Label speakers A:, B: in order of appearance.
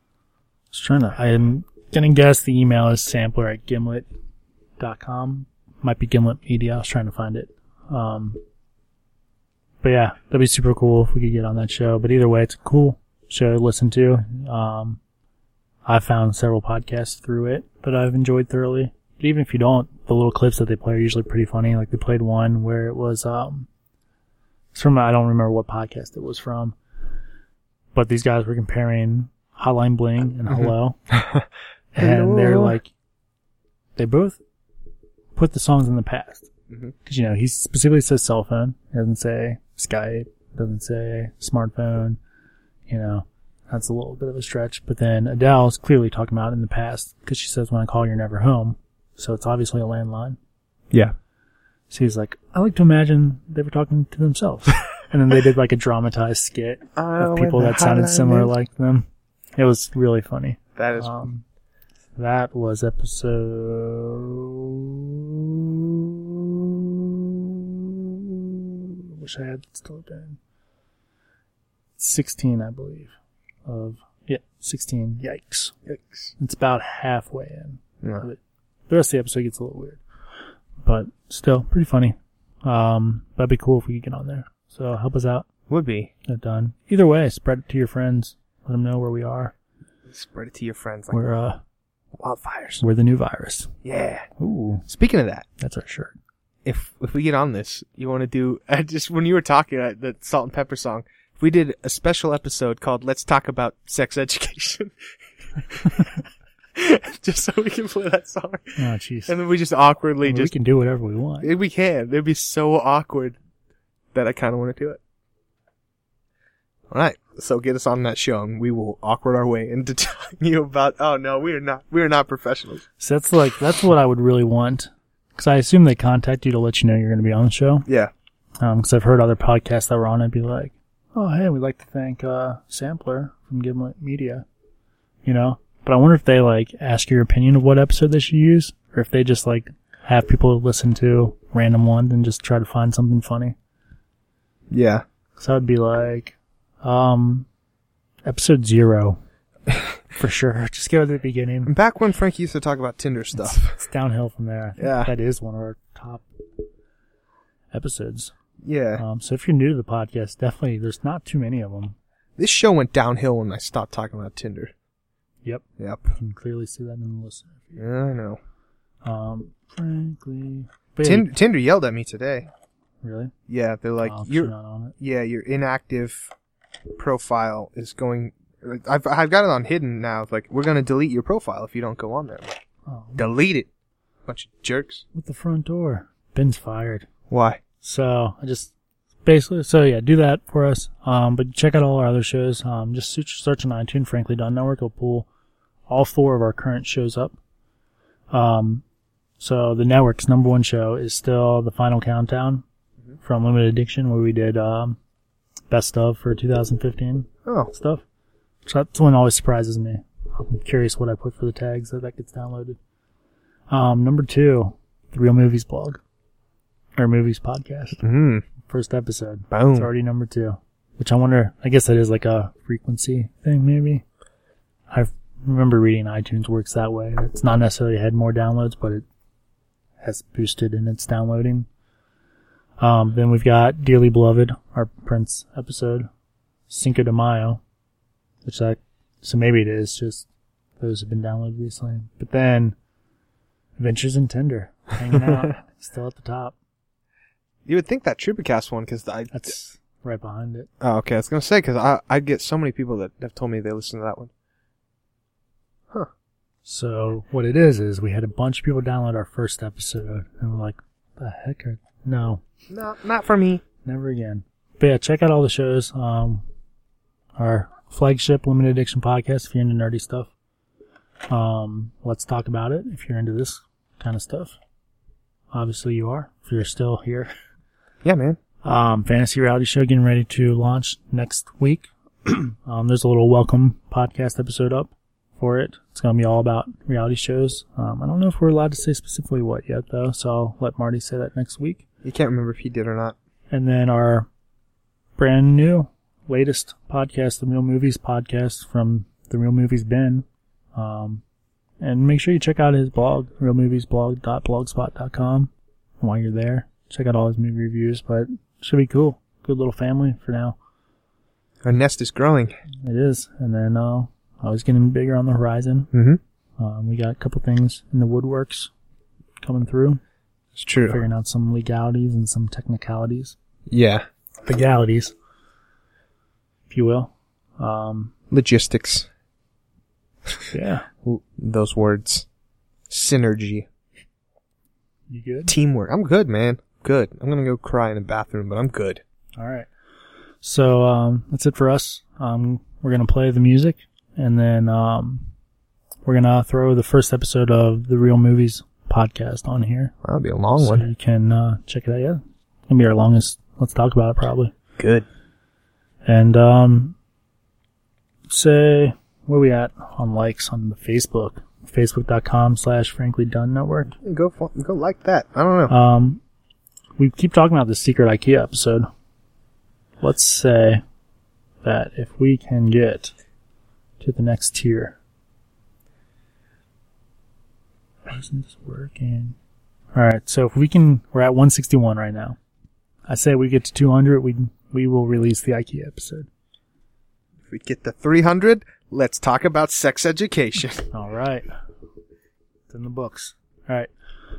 A: was trying to I'm gonna guess the email is sampler at gimlet.com. Might be gimlet media, I was trying to find it. Um but yeah, that'd be super cool if we could get on that show. But either way, it's a cool show to listen to. Um I've found several podcasts through it that I've enjoyed thoroughly. But even if you don't, the little clips that they play are usually pretty funny. Like they played one where it was um it's from I don't remember what podcast it was from. But these guys were comparing Hotline Bling and Hello. and they're
B: Hello.
A: like they both put the songs in the past.
B: Mhm.
A: Because you know, he specifically says cell phone, He doesn't say Skype, doesn't say smartphone, you know. That's a little bit of a stretch. But then Adele's clearly talking about in the past because she says, when I call, you're never home. So it's obviously a landline.
B: Yeah.
A: So he's like, I like to imagine they were talking to themselves. and then they did like a dramatized skit of people that sounded similar like them. It was really funny.
B: That is.
A: Um, that was episode. Wish I had it still open. Sixteen, I believe. Of yeah, sixteen. Yikes!
B: yikes.
A: It's about halfway in.
B: Yeah.
A: The rest of the episode gets a little weird, but still pretty funny. Um, that'd be cool if we could get on there. So help us out.
B: Would be.
A: Get it done. Either way, spread it to your friends. Let them know where we are.
B: Spread it to your friends like
A: We're uh,
B: wildfires.
A: we're the new virus.
B: Yeah.
A: Ooh,
B: Speaking of that,
A: that's our shirt.
B: if if we get on this, you want to do I just when you were talking uh, the salt and pepper song, if we did a special episode called "Let's Talk About Sex Education," just so we can play that song,
A: Oh, jeez.
B: and then we just awkwardly
A: I mean,
B: just
A: we can do whatever we want.
B: we can. It'd be so awkward that I kind of want to do it. All right, so get us on that show, and we will awkward our way into telling you about. Oh no, we are not. We are not professionals.
A: So that's like that's what I would really want. Because I assume they contact you to let you know you're going to be on the show.
B: Yeah,
A: Because I've heard other podcasts that were on it be like, "Oh, hey, we'd like to thank uh, Sampler from Gimlet Media," you know. But I wonder if they like ask your opinion of what episode they should use, or if they just like have people listen to random ones and just try to find something funny.
B: yeah.
A: Because I would be like, um, episode zero for sure. Just go to the beginning.
B: Back when Frankie used to talk about Tinder stuff.
A: It's downhill from there. I think
B: Yeah.
A: That is one of our top episodes.
B: Yeah.
A: Um, so if you're new to the podcast, definitely there's not too many of them.
B: This show went downhill when I stopped talking about Tinder.
A: Yep.
B: Yep.
A: You can clearly see that in the listener.
B: Yeah, I know.
A: Um, frankly, but yeah,
B: Tin- Tinder yelled at me today.
A: really?
B: Yeah, they're like,
A: Oh, 'cause
B: you're,
A: not on it.
B: yeah, your inactive profile is going. I've I've got it on hidden now. It's Like, we're gonna delete your profile if you don't go on there. I'm like,
A: Oh,
B: delete it, bunch of jerks.
A: with the front door. Ben's fired.
B: Why?
A: So I just basically so yeah, do that for us. Um, but check out all our other shows. Um, just search, search on iTunes, frankly, Don Network. It'll pull all four of our current shows up. Um, so the network's number one show is still the Final Countdown from Limited Addiction, where we did um, best of for 2015
B: Oh,
A: stuff. So that's one that always surprises me. I'm curious what I put for the tags that that gets downloaded. Um, number two, the Real Movies blog or Movies podcast
B: hmm.
A: first episode.
B: Boom.
A: It's already number two. Which I wonder, I guess that is like a frequency thing, maybe. I remember reading iTunes works that way. It's not necessarily had more downloads, but it has boosted in its downloading. Um, then we've got Dearly Beloved, our Prince episode, Cinco de Mayo, which that, so maybe it is just those have been downloaded recently. But then Adventures in Tinder, hanging out, still at the top.
B: You would think that Trubacast one, because I.
A: That's right behind it.
B: Oh, okay. I was gonna say because I I get so many people that have told me they listen to that one. Huh.
A: So what it is is we had a bunch of people download our first episode, and we're like, "The heck are no,
B: No, not for me.
A: never again." But yeah, check out all the shows. Um, our flagship limited edition podcast if you're into nerdy stuff. Um, let's talk about it if you're into this kind of stuff. Obviously, you are if you're still here.
B: Yeah, man.
A: Um, fantasy reality show getting ready to launch next week. um, there's a little welcome podcast episode up for it. It's going to be all about reality shows. Um, I don't know if we're allowed to say specifically what yet, though, so I'll let Marty say that next week.
B: You can't remember if he did or not.
A: And then our brand new, latest podcast, the Real Movies podcast from the Real Movies Ben. Um, and make sure you check out his blog, realmoviesblog.blogspot.com. While you're there, check out all his movie reviews. But should be cool. Good little family for now.
B: Our nest is growing.
A: It is. And then uh, always getting bigger on the horizon.
B: Mm-hmm.
A: Um, we got a couple things in the woodworks coming through,
B: It's true.
A: figuring out some legalities and some technicalities,
B: Yeah.
A: legalities, if you will. Um,
B: Logistics.
A: yeah,
B: L- Those words. Synergy.
A: you good?
B: Teamwork. I'm good, man. Good. I'm gonna go cry in the bathroom, but I'm good.
A: All right. So um, that's it for us. Um, we're gonna play the music, and then um, we're gonna throw the first episode of the Real Movies podcast on here,
B: That'll be a long
A: so
B: one.
A: you can uh, check it out. Yeah, it's gonna be our longest. Let's talk about it probably.
B: Good.
A: And um, say where we at on likes on the Facebook, facebook.com slash frankly done network.
B: Go fo- go like that. I don't know.
A: Um, we keep talking about the secret IKEA episode. Let's say that if we can get to the next tier. Why isn't this working? Alright, so if we can, we're at 161 right now. I say we get to 200, we, we will release the IKEA episode.
B: If we get to 300, let's talk about sex education.
A: All right. It's in the books. All right.